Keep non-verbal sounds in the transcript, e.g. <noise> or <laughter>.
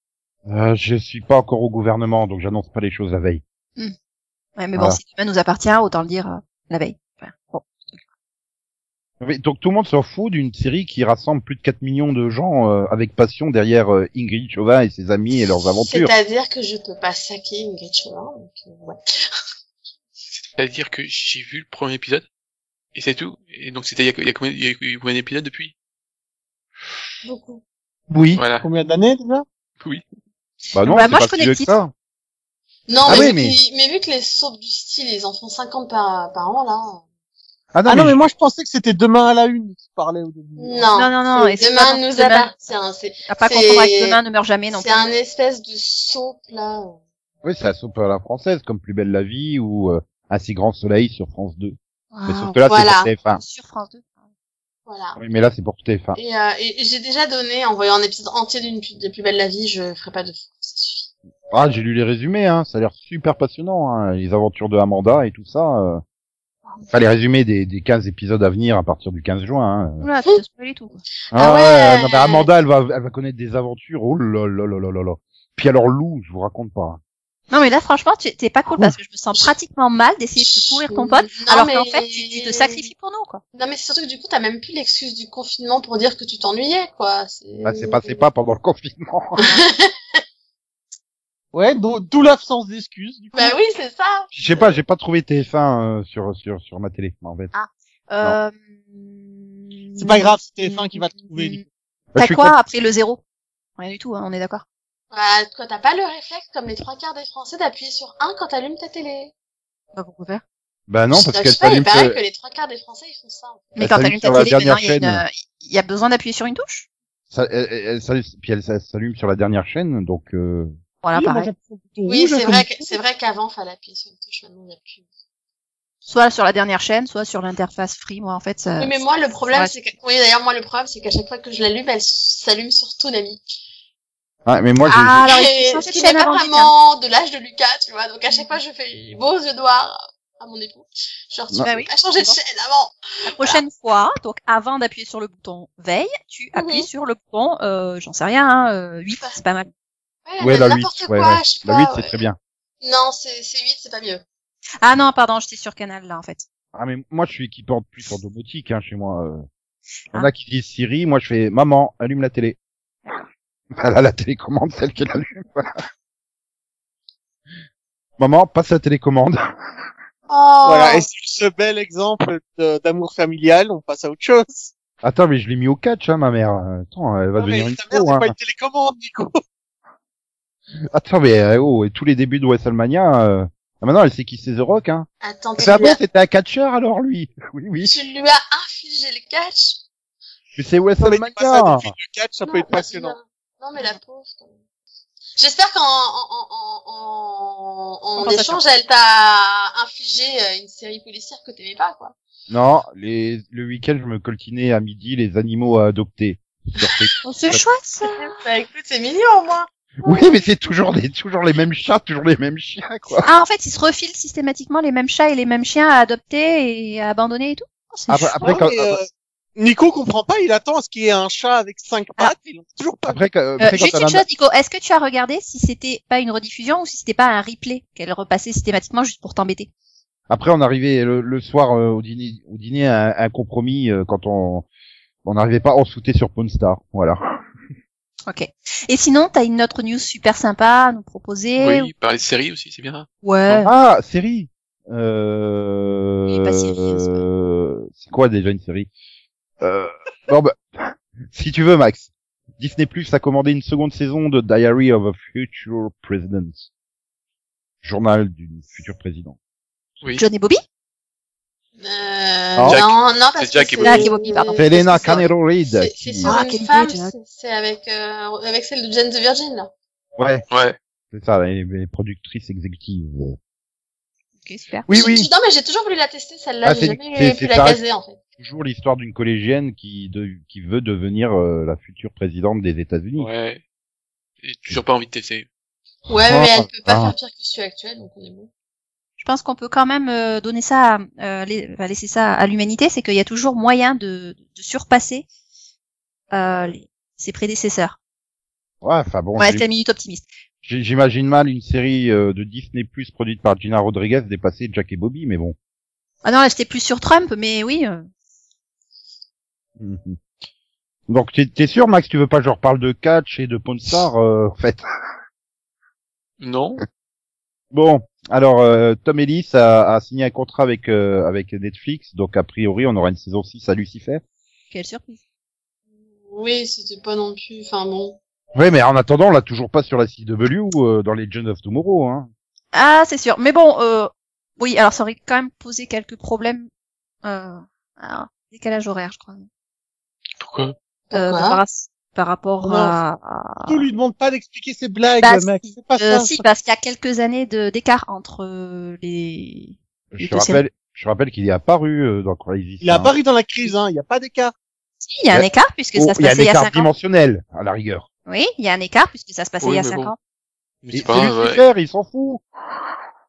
Euh, je suis pas encore au gouvernement, donc j'annonce pas les choses la veille. Ouais, mais Voilà. bon, si demain nous appartient, autant le dire euh, la veille. Enfin, bon. Mais donc tout le monde s'en fout d'une série qui rassemble plus de 4 millions de gens euh, avec passion derrière euh, Ingrid Chauvin et ses amis et leurs aventures. C'est-à-dire que je peux pas saquer une Chauvin, donc euh, ouais. C'est-à-dire que j'ai vu le premier épisode, et c'est tout. Et donc c'était il y a, il y a combien, il y a eu combien d'épisodes depuis Beaucoup. Oui. Voilà. Combien d'années déjà Oui. Bah non, Bah, c'est moi, pas je connais si vieux le que titre. ça. Non, Ah mais, oui, vu mais- qu'ils- mais vu que les soaps du style, ils en font 50 par, par an, là. Ah non, Ah non, mais, mais moi je pensais que c'était demain à la une qui parlait au début. Non. Non, non, non, et c'est pas demain non plus nous demain. appartient. hein, C'est, À pas C'est- confondre avec demain ne meurt jamais euh, non c'est plus. un espèce de soap, là. oui, c'est la soupe à la française comme Plus belle la vie ou euh, Un si grand soleil sur France 2. mais sauf Wow. que là voilà. c'est pour TF1. Sur France 2. Voilà. Ah Oui, mais là c'est pour TF1. Et, euh, et- et j'ai déjà donné, en voyant un épisode entier d'une pu- de Plus belle la vie, je ferai pas de fois. ça suffit. Ah, j'ai lu les résumés hein, ça a l'air super passionnant hein, les aventures de Amanda et tout ça. Euh... Enfin les résumés des, des 15 épisodes à venir à partir du 15 juin. Hein. Oula, tu te spoil et tout. Quoi. Ah Ah ouais, ouais. non, mais Amanda, elle va, elle va connaître des aventures. Oh là là là là là là. Puis alors Lou, je vous raconte pas. Non mais là franchement, tu- t'es pas cool parce que je me sens pratiquement mal d'essayer de te courir ton pote Non, alors mais- qu'en fait tu, tu te sacrifies pour nous quoi. Non, mais c'est surtout que du coup, t'as même plus l'excuse du confinement pour dire que tu t'ennuyais, quoi. C'est... Bah, c'est passé pas pendant le confinement. <laughs> Ouais, donc d'où l'absence d'excuses. du coup. Bah oui, c'est ça. je sais pas, j'ai pas trouvé TF1 euh, sur sur sur ma télé en fait. Euh... C'est pas grave, c'est TF1 qui va te trouver. Nico. Bah, je mm, T'as suis quoi con- après le zéro Rien du tout, hein, on est d'accord. Bah, quoi, t'as pas le réflexe, comme les trois quarts des Français, d'appuyer sur un quand t'allumes ta télé. Pas beaucoup faire. Bah non, parce Bah, je qu'elle sais pas, s'allume. il paraît que- que... les trois quarts des Français, ils font ça. en fait. Mais Bah, quand t'allumes sur la t'allumes ta télé, maintenant dernière il y a une, chaîne. euh, il y a besoin d'appuyer sur une touche. ça- elle- elle- elle s'allume- puis elle, elle s'allume sur la dernière chaîne, donc. euh, Voilà, Oui, moi, pareil. j'appuie sur le bouton Oui, rouge, c'est comme vrai, tu que, dis. c'est vrai qu'avant, fallait appuyer sur une touche, maintenant, il n'y a plus. Soit sur la dernière chaîne, soit sur l'interface free. Moi en fait. ça- Oui, mais moi, le problème, Ouais. c'est que, oui, d'ailleurs, moi, le problème, c'est qu'à chaque fois que je l'allume, elle s'allume sur Toonami. Ah, mais moi, j'ai- Ah alors il Et faut changer ce de qui n'est chaîne pas avant. vite, hein. vraiment de l'âge de Lucas, tu vois. Donc, à chaque fois, je fais les beaux yeux noirs à mon époux. Genre, tu Non. Bah oui, as changé de bon. chaîne avant. La prochaine fois, donc avant d'appuyer sur le bouton veille, tu appuies Mhm. sur le bouton, euh, j'en sais rien, hein, euh, 8, c'est pas mal. ouais, la 8, n'importe ouais, quoi, ouais. je sais la pas, 8, c'est ouais. très bien. Non, c'est, c'est 8, c'est pas mieux. Ah non, pardon, j'étais sur Canal là en fait. Ah mais moi, je suis équipé en plus en domotique hein, chez moi. euh. Il y en a qui disent Siri, moi je fais maman, allume la <laughs> télé. Voilà la télécommande, celle qu'elle allume. voilà. Maman, passe la télécommande. Oh. Voilà, et sur ce bel exemple de- d'amour familial, on passe à autre chose. Attends, mais je l'ai mis au catch, hein, ma mère. Attends, elle va Non, mais devenir une ta mère, pro, c'est hein. pas une télécommande, Nico. Attends, mais euh, oh, et tous les débuts de WrestleMania, euh... ah, maintenant elle sait qui c'est The Rock, hein. Attends, tu C'est ah lui, bon, as... c'était un catcheur alors lui <laughs> Oui, oui. tu lui as infligé le catch Mais c'est Non, mais dis pas ça WrestleMania depuis le catch, ça Non, peut être bah, passionnant. Non, non, mais la pauvre. quand même. J'espère qu'en en, en, en, en, en Enfin, échange, elle t'a infligé euh, une série policière que t'aimais pas, quoi. Non, les... le week-end, je me coltinais à midi les animaux à adopter. Sur <laughs> Facebook. Oh, C'est chouette, <laughs> ça. Bah écoute, c'est mignon au moins. oui, mais c'est toujours les... toujours les mêmes chats, toujours les mêmes chiens, quoi. Ah, en fait, ils se refilent systématiquement les mêmes chats et les mêmes chiens à adopter et à abandonner et tout. Oh, c'est Après, chouette. après, Ouais, quand... mais, euh, Nico comprend pas, il attend à ce qu'il y ait un chat avec cinq Ah. pattes, il l'a toujours <laughs> pas. après, quand- Euh, après, quand juste elle une en a- chose, Nico, est-ce que tu as regardé si c'était pas une rediffusion ou si c'était pas un replay qu'elle repassait systématiquement juste pour t'embêter Après, on arrivait le, le soir euh, au dîner, au dîner à un, un compromis euh, quand on on n'arrivait pas, on sautait sur Pawn Star, voilà. Ok. Et sinon, t'as une autre news super sympa à nous proposer Oui, parler de série aussi, c'est bien. hein. Ouais. Ah, série. Euh... Il est pas série, hein, c'est pas- euh, C'est quoi déjà une série euh... Bon bah, si tu veux, Max. Disney Plus a commandé une seconde saison de Diary of a Future President, journal d'une future président. Oui. John et Bobby Euh, Oh. Jack. Non, non, parce C'est Jack que et c'est- Bobby. Jack et Bobby, pardon. c'est- Elena c'est sur- Canero Reid. C'est qui- c'est sur Ah, une quelle femme, idée, Jack. c'est- c'est avec, euh, avec celle de Jane de Virgin, là. Ouais, Ouais. c'est ça, les, les productrices exécutives. Ok, super. Oui, J'ai- oui. j'ai- Non, mais j'ai toujours voulu la tester, celle-là, Ah, j'ai c'est- jamais c'est- c'est pu la pareil. caser, en fait. toujours l'histoire d'une collégienne qui, de- qui veut devenir euh, la future présidente des États-Unis. Ouais. J'ai toujours pas envie de tester. Ouais, Ah, mais elle peut pas ah. faire pire que celui actuel, donc on est bon. Je pense qu'on peut quand même euh, donner ça, à- euh, les- enfin, laisser ça à l'humanité, c'est qu'il y a toujours moyen de, de surpasser euh, les- ses prédécesseurs. Ouais, enfin bon, ouais, j'ai- c'est la minute optimiste. j'ai- j'imagine mal une série euh, de Disney Plus produite par Gina Rodriguez dépasser Jack et Bobby, mais bon. Ah non, là, j'étais plus sur Trump, mais oui. euh, Mhm. Donc t'es t'es sûr, Max, tu veux pas que je reparle de Catch et de Pawn Star, euh, en fait Non. Bon, alors euh, Tom Ellis a, a signé un contrat avec euh, avec Netflix, donc a priori on aura une saison 6 à Lucifer. quelle surprise. Oui, c'était pas non plus, enfin bon. Ouais, mais en attendant, on l'a toujours pas sur la CW ou euh, dans les Legends of Tomorrow, hein. Ah, c'est sûr. Mais bon, euh, oui, alors ça aurait quand même posé quelques problèmes. Euh, alors, décalage horaire, je crois. Pourquoi Euh, Pourquoi par, as- par rapport Non. à... à- On lui demande pas d'expliquer ses blagues, Bah, mec. si, C'est pas euh, ça. si, parce qu'il y a quelques années de d'écart entre euh, les... Je Et te que c'est- rappelle, je te rappelle qu'il est apparu euh, dans Crisis. Il a hein. apparu dans la crise, hein. Il n'y a pas d'écart. Si, il y a un Ouais. écart, puisque Oh, ça se il y a un passait il y a écart 5 ans. dimensionnel, à la rigueur. Oui, il y a un écart, puisque ça se passait Oui, il y a mais 5 bon. ans. Mais Et c'est C'est pas grave, ouais. Lucifer, il s'en fout.